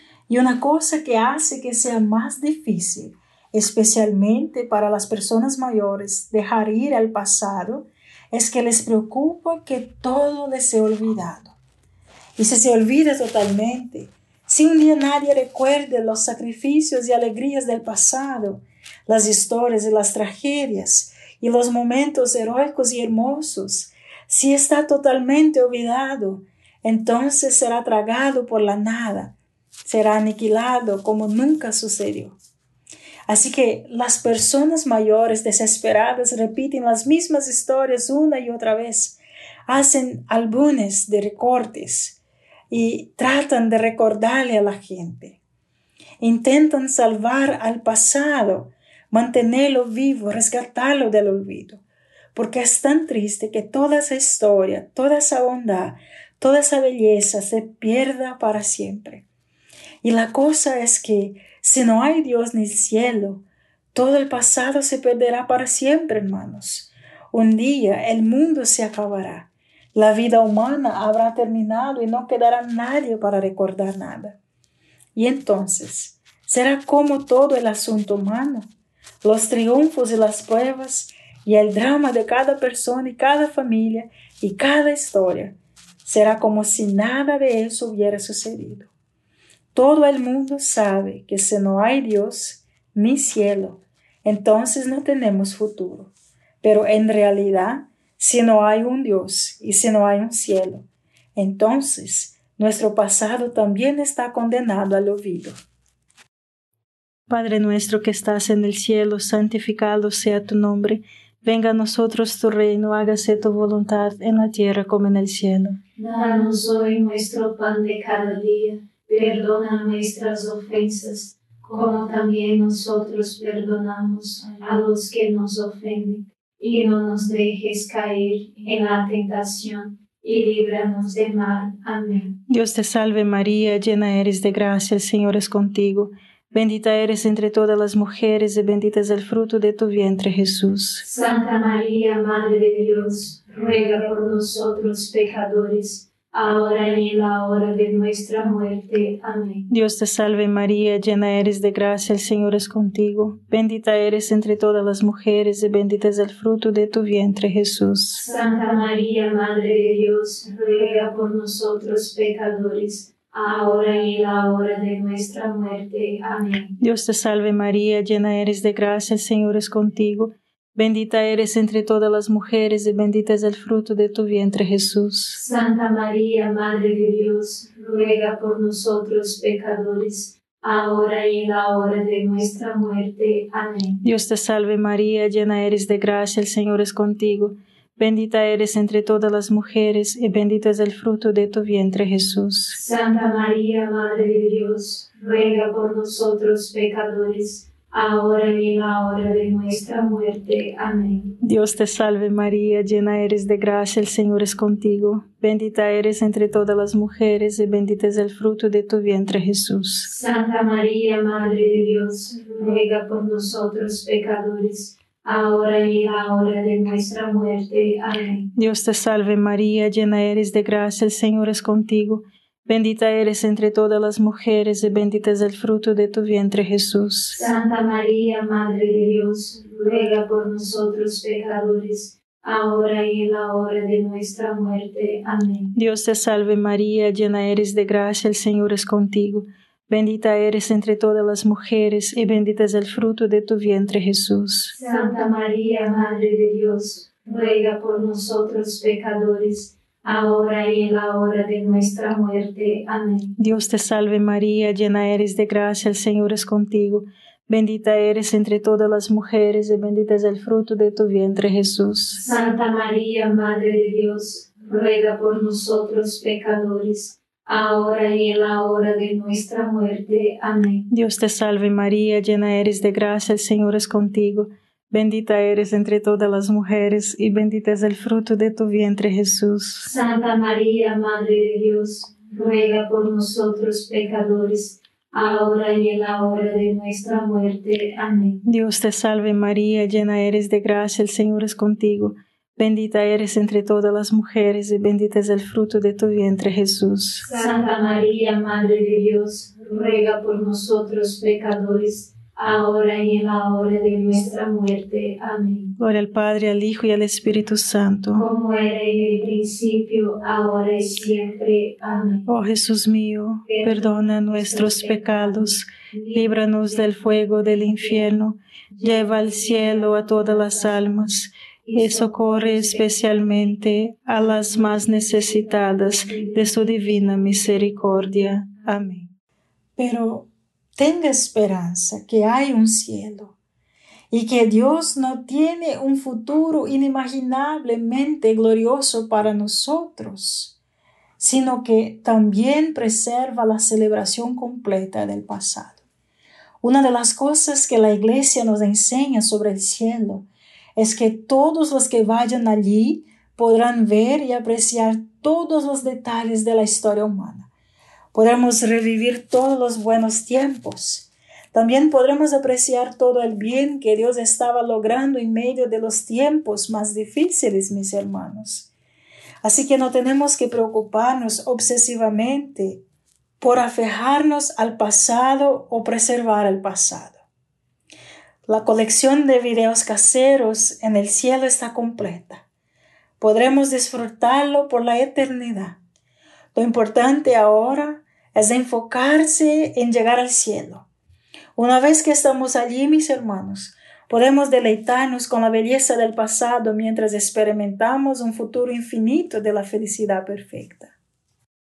y una cosa que hace que sea más difícil, especialmente para las personas mayores, dejar ir al pasado, es que les preocupa que todo les sea olvidado. Y si se olvida totalmente, si un día nadie recuerde los sacrificios y alegrías del pasado, las historias y las tragedias y los momentos heroicos y hermosos, si está totalmente olvidado, entonces será tragado por la nada será aniquilado como nunca sucedió. Así que las personas mayores desesperadas repiten las mismas historias una y otra vez, hacen álbumes de recortes y tratan de recordarle a la gente. Intentan salvar al pasado, mantenerlo vivo, rescatarlo del olvido, porque es tan triste que toda esa historia, toda esa bondad, toda esa belleza se pierda para siempre. Y la cosa es que si no hay Dios ni cielo, todo el pasado se perderá para siempre, hermanos. Un día el mundo se acabará. La vida humana habrá terminado y no quedará nadie para recordar nada. Y entonces, será como todo el asunto humano, los triunfos y las pruebas y el drama de cada persona y cada familia y cada historia. Será como si nada de eso hubiera sucedido. Todo el mundo sabe que si no hay Dios ni cielo, entonces no tenemos futuro. Pero en realidad, si no hay un Dios y si no hay un cielo, entonces nuestro pasado también está condenado al olvido. Padre nuestro que estás en el cielo, santificado sea tu nombre. Venga a nosotros tu reino, hágase tu voluntad en la tierra como en el cielo. Danos hoy nuestro pan de cada día perdona nuestras ofensas, como también nosotros perdonamos a los que nos ofenden, y no nos dejes caer en la tentación, y líbranos de mal. Amén. Dios te salve María, llena eres de gracia, el Señor es contigo. Bendita eres entre todas las mujeres y bendito es el fruto de tu vientre Jesús. Santa María, Madre de Dios, ruega por nosotros pecadores, ahora y en la hora de nuestra muerte. Amén. Dios te salve María, llena eres de gracia, el Señor es contigo, bendita eres entre todas las mujeres y bendito es el fruto de tu vientre Jesús. Santa María, Madre de Dios, ruega por nosotros pecadores, ahora y en la hora de nuestra muerte. Amén. Dios te salve María, llena eres de gracia, el Señor es contigo, Bendita eres entre todas las mujeres y bendito es el fruto de tu vientre Jesús. Santa María, Madre de Dios, ruega por nosotros pecadores, ahora y en la hora de nuestra muerte. Amén. Dios te salve María, llena eres de gracia, el Señor es contigo. Bendita eres entre todas las mujeres y bendito es el fruto de tu vientre Jesús. Santa María, Madre de Dios, ruega por nosotros pecadores, ahora y en la hora de nuestra muerte. Amén. Dios te salve María, llena eres de gracia, el Señor es contigo, bendita eres entre todas las mujeres y bendito es el fruto de tu vientre Jesús. Santa María, Madre de Dios, ruega por nosotros pecadores, ahora y en la hora de nuestra muerte. Amén. Dios te salve María, llena eres de gracia, el Señor es contigo, Bendita eres entre todas las mujeres y bendito es el fruto de tu vientre Jesús. Santa María, Madre de Dios, ruega por nosotros pecadores, ahora y en la hora de nuestra muerte. Amén. Dios te salve María, llena eres de gracia, el Señor es contigo. Bendita eres entre todas las mujeres y bendito es el fruto de tu vientre Jesús. Santa María, Madre de Dios, ruega por nosotros pecadores, ahora y en la hora de nuestra muerte. Amén. Dios te salve María, llena eres de gracia, el Señor es contigo. Bendita eres entre todas las mujeres y bendito es el fruto de tu vientre Jesús. Santa María, Madre de Dios, ruega por nosotros pecadores, ahora y en la hora de nuestra muerte. Amén. Dios te salve María, llena eres de gracia, el Señor es contigo. Bendita eres entre todas las mujeres y bendito es el fruto de tu vientre Jesús. Santa María, Madre de Dios, ruega por nosotros pecadores, ahora y en la hora de nuestra muerte. Amén. Dios te salve María, llena eres de gracia, el Señor es contigo. Bendita eres entre todas las mujeres y bendito es el fruto de tu vientre Jesús. Santa María, Madre de Dios, ruega por nosotros pecadores, ahora y en la hora de nuestra muerte. Amén. Gloria al Padre, al Hijo y al Espíritu Santo. Como era en el principio, ahora y siempre. Amén. Oh Jesús mío, perdona nuestros pecados, líbranos del fuego del infierno, lleva al cielo a todas las almas y socorre especialmente a las más necesitadas de su divina misericordia. Amén. Pero tenga esperanza que hay un cielo y que Dios no tiene un futuro inimaginablemente glorioso para nosotros, sino que también preserva la celebración completa del pasado. Una de las cosas que la Iglesia nos enseña sobre el cielo es que todos los que vayan allí podrán ver y apreciar todos los detalles de la historia humana podremos revivir todos los buenos tiempos. También podremos apreciar todo el bien que Dios estaba logrando en medio de los tiempos más difíciles, mis hermanos. Así que no tenemos que preocuparnos obsesivamente por aferrarnos al pasado o preservar el pasado. La colección de videos caseros en el cielo está completa. Podremos disfrutarlo por la eternidad. Lo importante ahora es enfocarse en llegar al cielo. Una vez que estamos allí, mis hermanos, podemos deleitarnos con la belleza del pasado mientras experimentamos un futuro infinito de la felicidad perfecta.